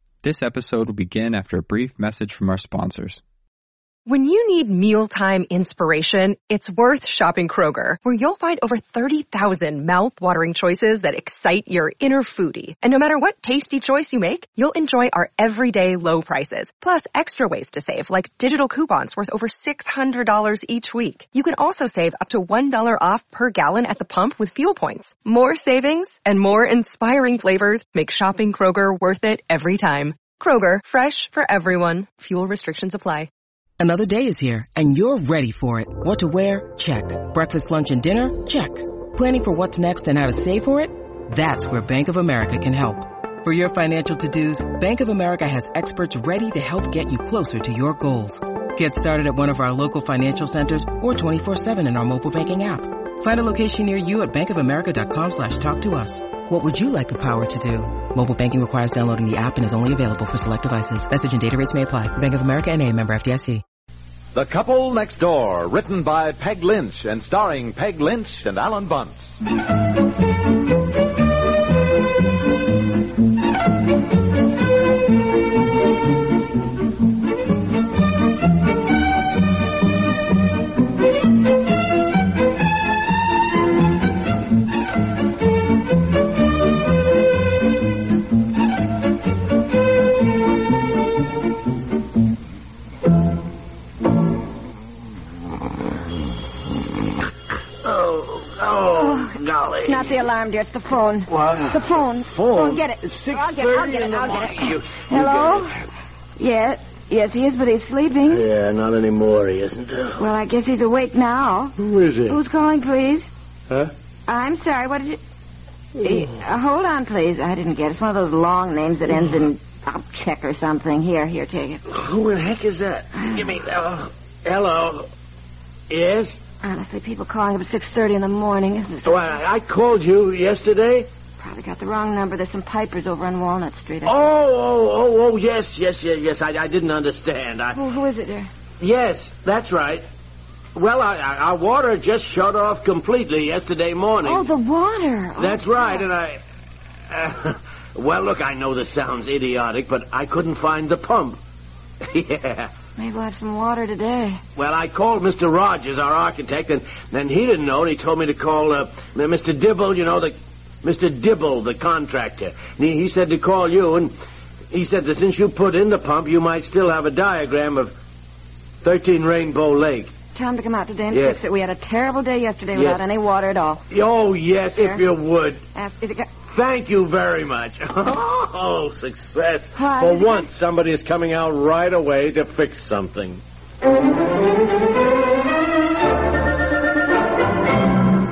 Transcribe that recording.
This episode will begin after a brief message from our sponsors. When you need mealtime inspiration, it's worth shopping Kroger, where you'll find over 30,000 mouthwatering choices that excite your inner foodie. And no matter what tasty choice you make, you'll enjoy our everyday low prices, plus extra ways to save, like digital coupons worth over $600 each week. You can also save up to $1 off per gallon at the pump with fuel points. More savings and more inspiring flavors make shopping Kroger worth it every time. Kroger, fresh for everyone. Fuel restrictions apply. Another day is here and you're ready for it. What to wear? Check. Breakfast, lunch, and dinner? Check. Planning for what's next and how to save for it? That's where Bank of America can help. For your financial to-dos, Bank of America has experts ready to help get you closer to your goals. Get started at one of our local financial centers or 24-7 in our mobile banking app. Find a location near you at bankofamerica.com slash talk to us. What would you like the power to do? Mobile banking requires downloading the app and is only available for select devices. Message and data rates may apply. Bank of America and a member FDIC. The Couple Next Door, written by Peg Lynch and starring Peg Lynch and Alan Bunce. Oh, oh, golly. Not the alarm, dear. It's the phone. What? The phone. Phone? Oh, get it. It's I'll get it. I'll 6:30 get in it. the I'll get it. morning. You- you Hello? get it. Yes. Yes, he is, but he's sleeping. Yeah, not anymore, he isn't. Well, I guess he's awake now. Who is it? Who's calling, please? Huh? I'm sorry. What did you... Uh, hold on, please. I didn't get it. It's one of those long names that ends in Opchek or something. Here, here, take it. Who the heck is that? Give me. Oh, hello. Yes? Honestly, people calling up at 6.30 in the morning. This is Why, I called you yesterday. probably got the wrong number. There's some pipers over on Walnut Street. Oh, oh, oh, oh, yes, yes, yes, yes. I, I didn't understand. I, Who, who is it, dear? yes, that's right. Well, I, I, our water just shut off completely yesterday morning. Oh, the water. Oh, That's right, and I. Uh, well, look, I know this sounds idiotic, but I couldn't find the pump. yeah. Maybe we'll have some water today. Well, I called Mr. Rogers, our architect, and then he didn't know, and he told me to call uh, Mr. Dibble, you know, the. Mr. Dibble, the contractor. And He, he said to call you, and he said that since you put in the pump, you might still have a diagram of 13 Rainbow Lake. Tell him to come out today and Yes. fix it. We had a terrible day yesterday Yes. without any water at all. Oh, yes, if Sure. you would. Ask, is it got, Thank you very much. Oh, success. Hi. For once, somebody is coming out right away to fix something.